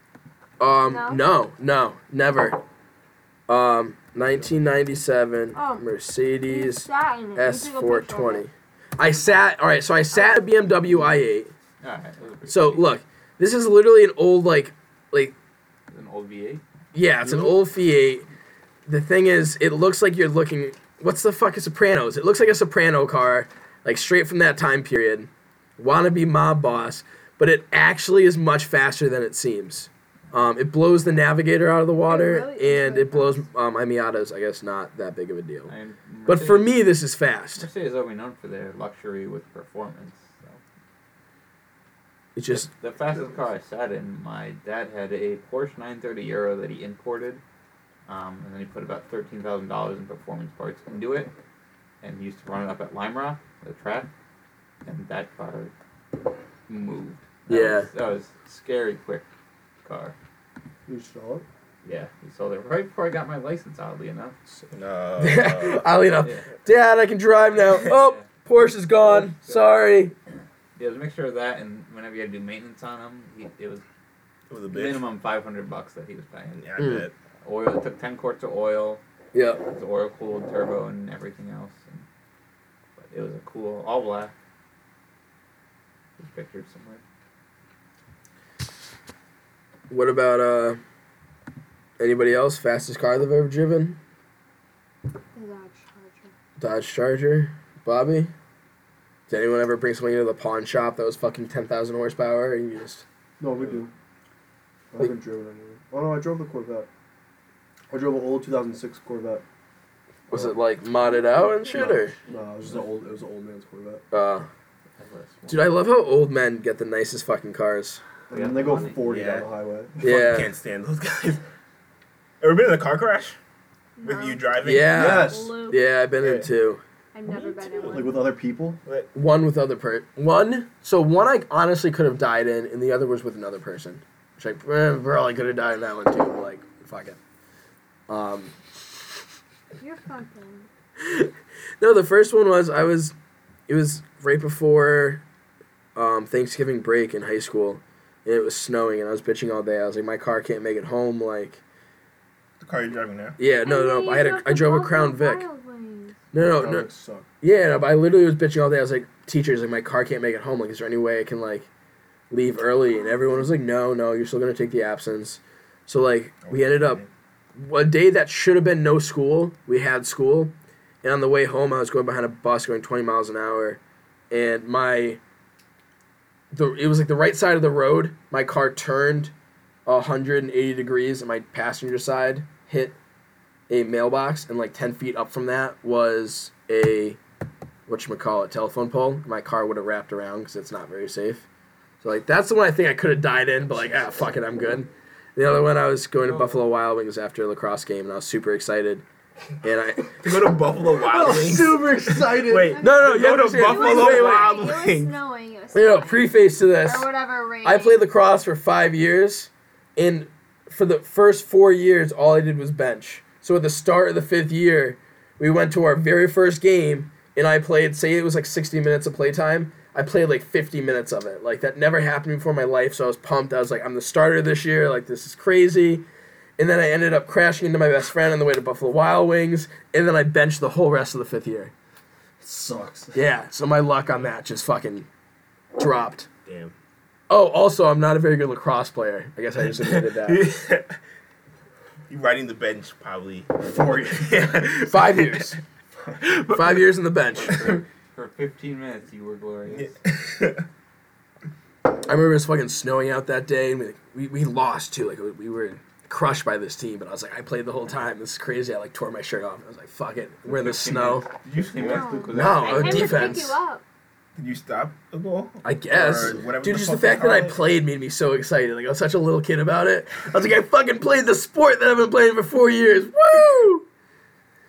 Um, No? no, no, never. Um, 1997 Oh. You Mercedes sat in it. You took a picture of S420. it. I sat, all right, so I sat a BMW i8. All right, it was a pretty So big- look, this is literally an old like an old V8. yeah, it's an old V8. The thing is, it looks like you're looking. What's the fuck is Sopranos? It looks like a Soprano car, like straight from that time period. Wannabe mob boss, but it actually is much faster than it seems. Um, it blows the Navigator out of the water, really is and really it blows um, my Miata's. I guess not that big of a deal. And But for Mercedes- me, this is fast. Mercedes is already known for their luxury with performance. So. It's just the fastest car I sat in, my dad had a Porsche 930 Euro that he imported, um, and then he put about thirteen thousand dollars in performance parts into it, and he used to run it up at Lime Rock, the track, and that car moved. That Yeah. was, that was scary quick car. You saw it? Yeah, he sold it right before I got my license. Oddly enough, No. I'll enough. yeah. Dad, I can drive now. Oh, Porsche is gone. Sorry. Yeah, it was a mixture of that, and whenever you had to do maintenance on him, he, it was it was a bitch. minimum five hundred bucks that he was paying. Yeah, I Mm. bet. Oil. It took ten quarts of oil. Yeah. It was oil cooled turbo and everything else. And, but it was a cool all black. There's pictures somewhere. What about uh anybody else? Fastest car they've ever driven? The Dodge Charger. Dodge Charger. Bobby. Did anyone ever bring something into the pawn shop that was fucking ten thousand horsepower and you just No, we do. I haven't driven anything. Oh no, I drove the Corvette. I drove an old 2006 Corvette. was it like modded out and shit or? No, it was just an old. It was an old man's Corvette. Uh, That's what it's- dude, I love how old men get the nicest fucking cars. And then they go Funny. 40 Yeah. down the highway. Fucking Yeah. can't stand those guys. Ever been in a car crash with No. you driving? Yeah. Yes. Luke. Yeah, I've been in Yeah. two. I've never been in one. Like with other people. One with other per one. So one I honestly could have died in, and the other was with another person. Which I eh, probably could have died in that one too. but, Like fuck it. Um, You're fucking. No, the first one was I was, it was right before um, Thanksgiving break in high school, and it was snowing, and I was bitching all day. I was like, my car can't make it home. Like, The car you're driving now. yeah, no, no, I had a, I drove a Crown Vic. No, no, no, That suck. yeah, no, but I literally was bitching all day. I was like, teachers, like my car can't make it home. Like, is there any way I can like leave early? And everyone was like, no, no, you're still gonna take the absence. So like, we ended up a day that should have been no school, we had school. And on the way home, I was going behind a bus going 20 miles an hour. And my, the, it was like the right side of the road. My car turned 180 degrees, and my passenger side hit a mailbox. And like 10 feet up from that was a, whatchamacallit, telephone pole. My car would have wrapped around because it's not very safe. So like, that's the one I think I could have died in, but like, ah, fuck it, I'm good. The other one, I was going to Buffalo Wild Wings after a lacrosse game, and I was super excited. and I To go to Buffalo Wild Wings. super Oh, excited. Wait, no no To you go to understand. It Buffalo was Buffalo Wait, wait, wait. Wild snowing. It was Wings. snowing. It was You know, snowing. preface to this. or whatever. Rain. I played lacrosse for five years, and for the first four years, all I did was bench. So at the start of the fifth year, we went to our very first game, and I played. Say it was like sixty minutes of playtime. I played like fifty minutes of it. Like that never happened before in my life. So I was pumped. I was like, I'm the starter this year. Like this is crazy. And then I ended up crashing into my best friend on the way to Buffalo Wild Wings, and then I benched the whole rest of the fifth year. It sucks. Yeah, so my luck on that just fucking dropped. Damn. Oh, also, I'm not a very good lacrosse player. I guess I just admitted that. you riding the bench probably. Four years. Five years. Five years on the bench. For, for 15 minutes, you were glorious. I remember it was fucking snowing out that day, and we, we, we lost too. Like, we were crushed by this team, but I was like, I played the whole time. This is crazy. I, like, tore my shirt off. I was like, fuck it. We're in the snow. Usually, No. minutes Luke was No, out. I Oh, had defense. To pick you up. Did you stop the goal? I guess. Or whatever Dude, the just the fuck Oh, they fact that I call it. played made me so excited. Like, I was such a little kid about it. I was like, I fucking played the sport that I've been playing for four years. Woo!